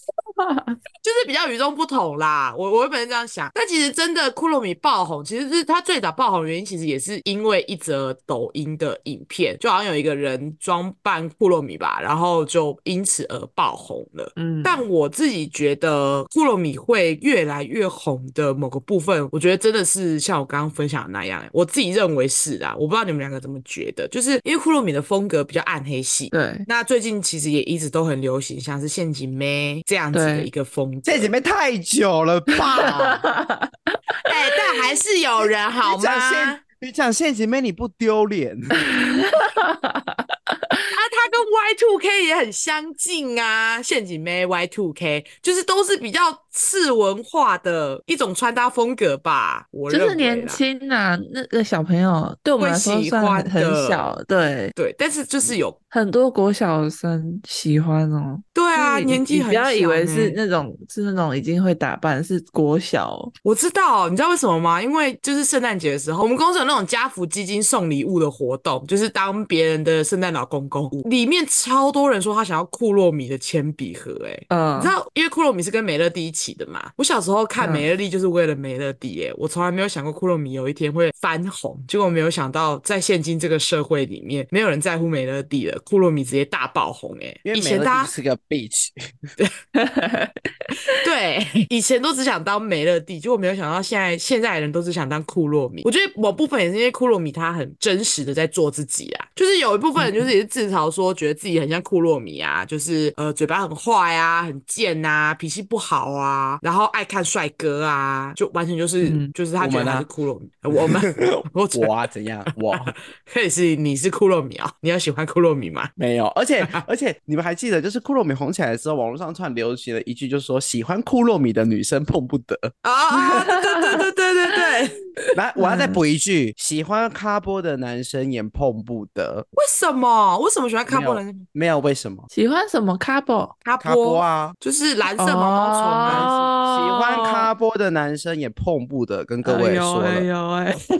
就是比较与众不同啦，我我原本是这样想，但其实真的库洛米爆红，其实是他最早爆红的原因，其实也是因为一则抖音的影片，就好像有一个人装扮库洛米吧，然后就因此而爆红了。嗯，但我自己觉得库洛米会越来越红的某个部分，我觉得真的是像我刚刚分享的那样、欸我自己认为是啊，我不知道你们两个怎么觉得，就是因为库洛米的风格比较暗黑系。对，那最近其实也一直都很流行，像是陷阱妹这样子的对一个风格。这姐妹太久了吧？ 哎、但还是有人好你讲吗陷？你讲陷阱妹你不丢脸？啊，它跟 Y Two K 也很相近啊，陷阱妹 Y Two K 就是都是比较次文化的一种穿搭风格吧，我就认是为年啦轻呐、那个小朋友对我们会来说喜算欢很很的小，对，对，但是就是有很多国小生喜欢哦。对啊，就是你年你纪很不要以小为是呢那种是那种已经会打扮，是国小我知道，你知道为什么吗？因为就是圣诞节的时候，我们公司有那种家福基金送礼物的活动，就是当别人的圣诞老公公，里面超多人说他想要库洛米的铅笔盒、欸，嗯你知道，因为库洛米是跟美乐蒂一起的嘛。我小时候看嗯美乐蒂就是为了美乐蒂耶，我从来没有想过库洛米有一天会翻红。结果没有想到，在现今这个社会里面，没有人在乎美乐蒂了，库洛米直接大爆红耶。因为以美前乐大蒂家是个 bitch， 对，以前都只想当美乐蒂，结果没有想到现在现在的人都只想当库洛米。我觉得某部分也是因为库洛米他很真实的在做自己啊，就是有一部分人嗯就是也是自嘲说觉得自己很像库洛米啊，就是呃嘴巴很坏啊，很贱啊，脾气不好啊，然后爱看帅哥啊，就完全就是、嗯就是他我觉得们他啊是库洛米，呃 我们我觉得我啊怎样？我可以是你是库洛米啊，你要喜欢库洛 米吗？没有，而且而且你们还记得，就是库洛米红起来的时候，网络上突然流行了一句，就说喜欢库洛米的女生碰不得。啊啊，啊对对对对对对，来，我要再嗯补一句，喜欢卡波的男生也碰不得。为什么为什么喜欢卡没波有人？没有为什么？喜欢什么 couple 卡卡波啊，就是蓝色毛毛虫啊，喜欢哦卡波的男生也碰不得，跟各位说了，哎呦哎呦